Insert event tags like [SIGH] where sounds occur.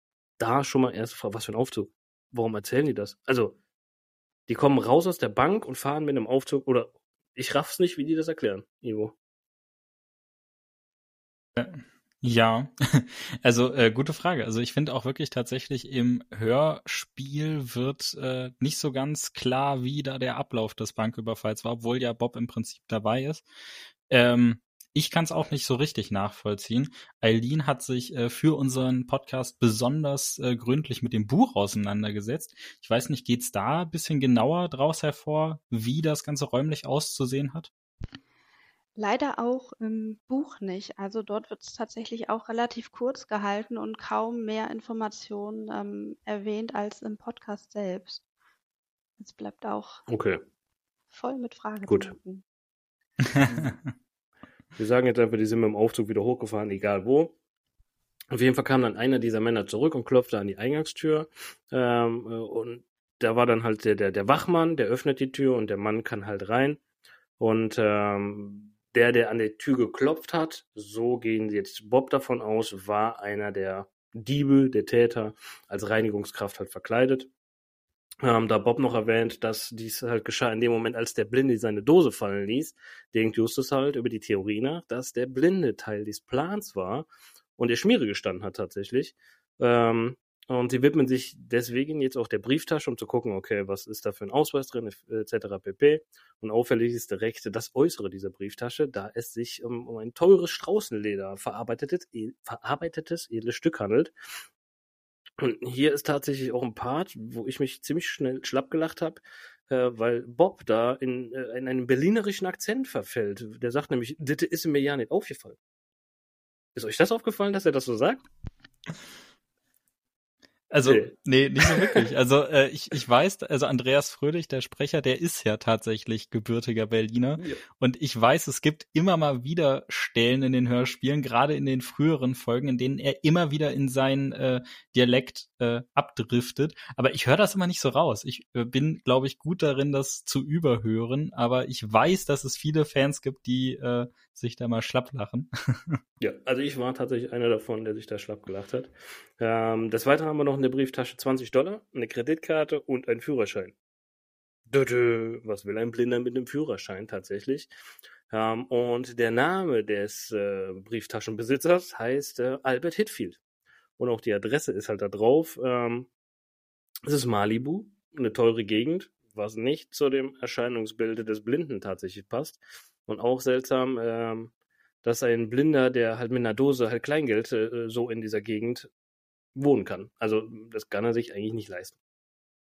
Da schon mal erst, was für ein Aufzug? Warum erzählen die das? Also, die kommen raus aus der Bank und fahren mit einem Aufzug oder ich raff's nicht, wie die das erklären, Ivo. Ja, [LAUGHS] also äh, gute Frage. Also ich finde auch wirklich tatsächlich im Hörspiel wird äh, nicht so ganz klar, wie da der Ablauf des Banküberfalls war, obwohl ja Bob im Prinzip dabei ist. Ähm, ich kann es auch nicht so richtig nachvollziehen. Eileen hat sich äh, für unseren Podcast besonders äh, gründlich mit dem Buch auseinandergesetzt. Ich weiß nicht, geht's da ein bisschen genauer draus hervor, wie das Ganze räumlich auszusehen hat? Leider auch im Buch nicht. Also dort wird es tatsächlich auch relativ kurz gehalten und kaum mehr Informationen ähm, erwähnt als im Podcast selbst. Es bleibt auch okay. voll mit Fragezeichen. Gut. [LAUGHS] Wir sagen jetzt einfach, die sind mit dem Aufzug wieder hochgefahren, egal wo. Auf jeden Fall kam dann einer dieser Männer zurück und klopfte an die Eingangstür. Ähm, äh, und da war dann halt der, der, der Wachmann, der öffnet die Tür und der Mann kann halt rein. Und ähm, der, der an der Tür geklopft hat, so gehen jetzt Bob davon aus, war einer der Diebe, der Täter, als Reinigungskraft halt verkleidet. Ähm, da Bob noch erwähnt, dass dies halt geschah in dem Moment, als der Blinde seine Dose fallen ließ, denkt Justus halt über die Theorie nach, dass der Blinde Teil des Plans war und der Schmiere gestanden hat tatsächlich. Ähm, und sie widmen sich deswegen jetzt auch der Brieftasche, um zu gucken, okay, was ist da für ein Ausweis drin, etc. pp. Und auffällig ist direkt das Äußere dieser Brieftasche, da es sich um, um ein teures Straußenleder verarbeitetes, e verarbeitetes edles Stück handelt. Und hier ist tatsächlich auch ein Part, wo ich mich ziemlich schnell schlapp gelacht habe, äh, weil Bob da in, äh, in einen berlinerischen Akzent verfällt. Der sagt nämlich, das ist mir ja nicht aufgefallen. Ist euch das aufgefallen, dass er das so sagt? Also, nee. nee, nicht so wirklich. [LAUGHS] Also, äh, ich, ich weiß, also Andreas Fröhlich, der Sprecher, der ist ja tatsächlich gebürtiger Berliner. Ja. Und ich weiß, es gibt immer mal wieder Stellen in den Hörspielen, gerade in den früheren Folgen, in denen er immer wieder in seinen äh, Dialekt äh, abdriftet. Aber ich höre das immer nicht so raus. Ich äh, bin, glaube ich, gut darin, das zu überhören. Aber ich weiß, dass es viele Fans gibt, die äh, sich da mal schlapp lachen. [LAUGHS] ja, also ich war tatsächlich einer davon, der sich da schlapp gelacht hat. Ähm, des Weiteren haben wir noch in der Brieftasche 20 Dollar, eine Kreditkarte und einen Führerschein. Dödö, was will ein Blinder mit einem Führerschein tatsächlich? Ähm, und der Name des äh, Brieftaschenbesitzers heißt äh, Albert Hitfield. Und auch die Adresse ist halt da drauf. Ähm, es ist Malibu, eine teure Gegend, was nicht zu dem Erscheinungsbild des Blinden tatsächlich passt. Und auch seltsam, ähm, dass ein Blinder, der halt mit einer Dose halt Kleingeld äh, so in dieser Gegend wohnen kann. Also das kann er sich eigentlich nicht leisten.